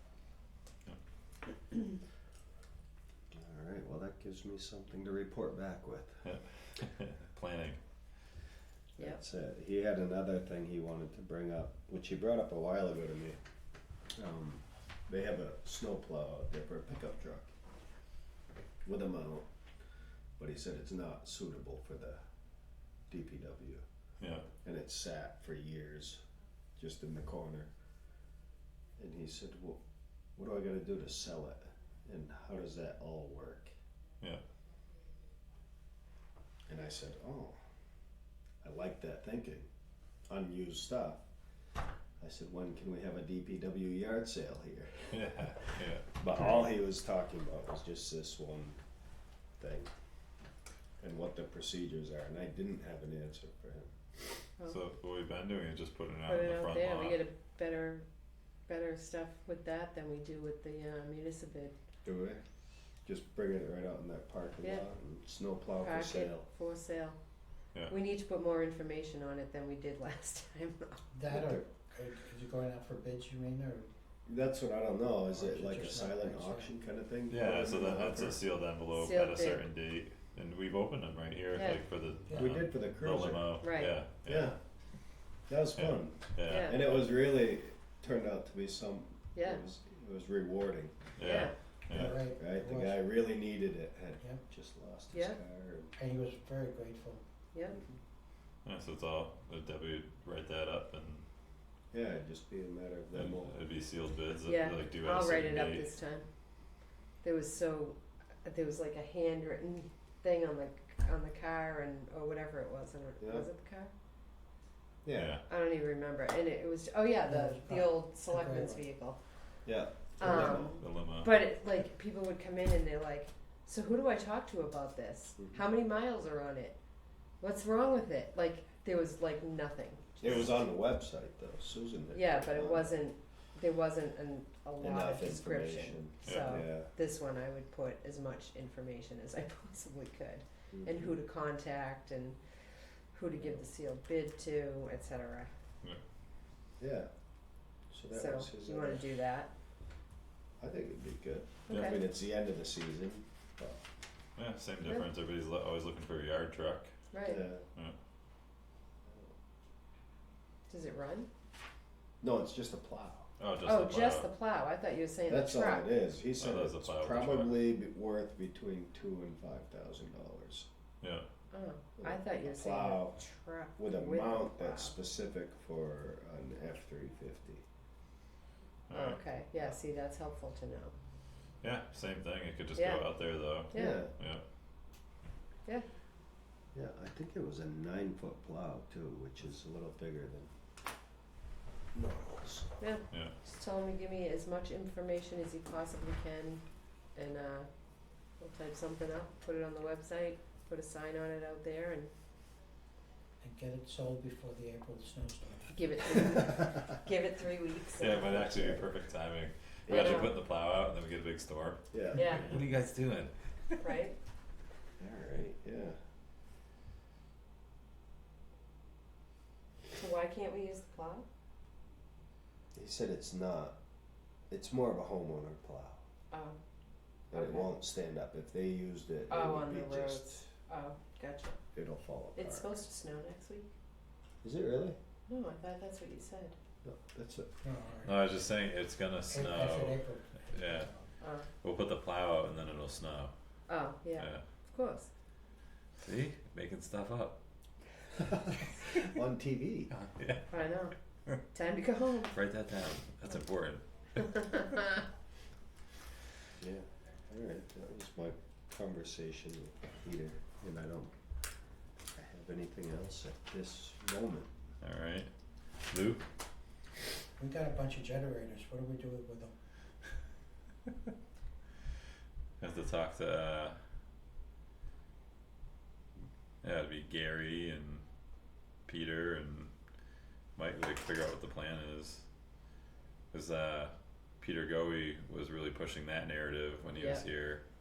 Alright, well, that gives me something to report back with. Planning. Yep. That's it. He had another thing he wanted to bring up, which he brought up a while ago to me. Um, they have a snowplow out there for a pickup truck with a mount, but he said it's not suitable for the DPW. Yeah. And it sat for years just in the corner. And he said, Well, what do I got to do to sell it? And how does that all work? Yeah. And I said, Oh, I like that thinking. Unused stuff. I said, When can we have a DPW yard sale here? Yeah. Yeah. But all he was talking about was just this one thing and what the procedures are. And I didn't have an answer for him. Oh. So what we've been doing is just putting it out Put in it the out front there, lawn. we get a better, better stuff with that than we do with the uh, municipal Do we? Just bring it right out in that parking Yeah. lot and snow plow Oh, for packet sale. for sale. Yeah. We need to put more information on it than we did last time. That or, or could you going out for bids, you mean, or? That's what I don't know. Is it Auction, like a just not silent like so. auction kind of thing? Yeah, so that, that's a sealed envelope Mm-hmm. Sealed at a bid. certain date, and we've opened them right here, Yeah. like for the Yeah. We um, did for the the cruiser. limo. Right. Yeah. Yeah. That was Yeah. fun. Yeah. Yeah. And it was really turned out to be some Yeah, it was it was rewarding, Yeah. Yeah. Yeah, right. right? it The was. guy really needed it, had Yeah. just lost his Yeah. car and And he was very grateful. yeah, Yeah, so it's all if Debbie would write that up and, yeah, it'd just be a matter of them and uh, all it'd be sealed bids that Yeah, like do at a I'll write certain it up date. this time. There was so, there was like a handwritten thing on the, on the car and, or whatever it was, I Yeah. don't, was it the car? Yeah. I don't even remember, and it was, oh yeah, the, the old gray selectman's one. vehicle. Yeah. Um, The limo. But it, like people would come in and they're like, "So who do I talk to about this? Mhm. How many miles are on it? What's wrong with it?" Like there was like nothing. It was on the website though, Susan had Yeah, but it done wasn't. There wasn't an, a lot enough of description. information. So Yeah. this one, I would put as much information as I possibly could, um, and who to contact, and who to give the sealed bid to, etc. Yeah. So that So was his you want idea. to do that? I think it'd be good. I Okay. mean, it's the end of the season. yeah, same Yeah. difference. Everybody's lo- always looking for a yard truck. Right. Yeah. Yeah. Does it run? No, it's just a plow. Oh, just oh, the plow. just the plow. I thought you were saying That's the all truck. it is. He said that's a it's plow with a truck. probably be- worth between two and five thousand dollars yeah. Oh, I thought you were saying Plow a truck. with a mount that's plow. specific for an F three fifty. All right. Okay, yeah, see, that's helpful to know. Yeah, same thing. It could just Yeah. go out there though. Yeah, Yeah. Yeah, I think it was a nine foot plow too, which is a little bigger than normals. just tell him to give me as much information as he possibly can and, uh, we'll type something up, put it on the website, put a sign on it out there and And get it sold before the April snowstorm. give it, three- give it three weeks. Yeah, it might actually be perfect timing. We I actually put know. the plow out and then we get a big storm. Yeah. Yeah, What are you guys doing? right? Alright, yeah. So why can't we use the plow? He said it's not, it's more of a homeowner plow. Oh, And it Okay. won't stand up. If they used it, it Oh, would on be the just, oh, gotcha. it'll fall apart. It's supposed to snow next week? Is it really? No, I thought that's what you said. No, that's it. No, No, I was just saying it's gonna I said snow. April. Yeah. Oh, We'll put the plow out and then it'll snow. oh, yeah, of course. See? Making stuff up. on TV. Yeah. I know. Time to go home. Write that down. That's important. Yeah. All right. That was my conversation with Peter, and I don't think I have anything else at this moment. All right. Luke? We got a bunch of generators, what do we do with them? Have to talk to uh Yeah, it'd be Gary and Peter and Mike like figure out what the plan is. Cause uh Peter Goey was really pushing that narrative when he was here.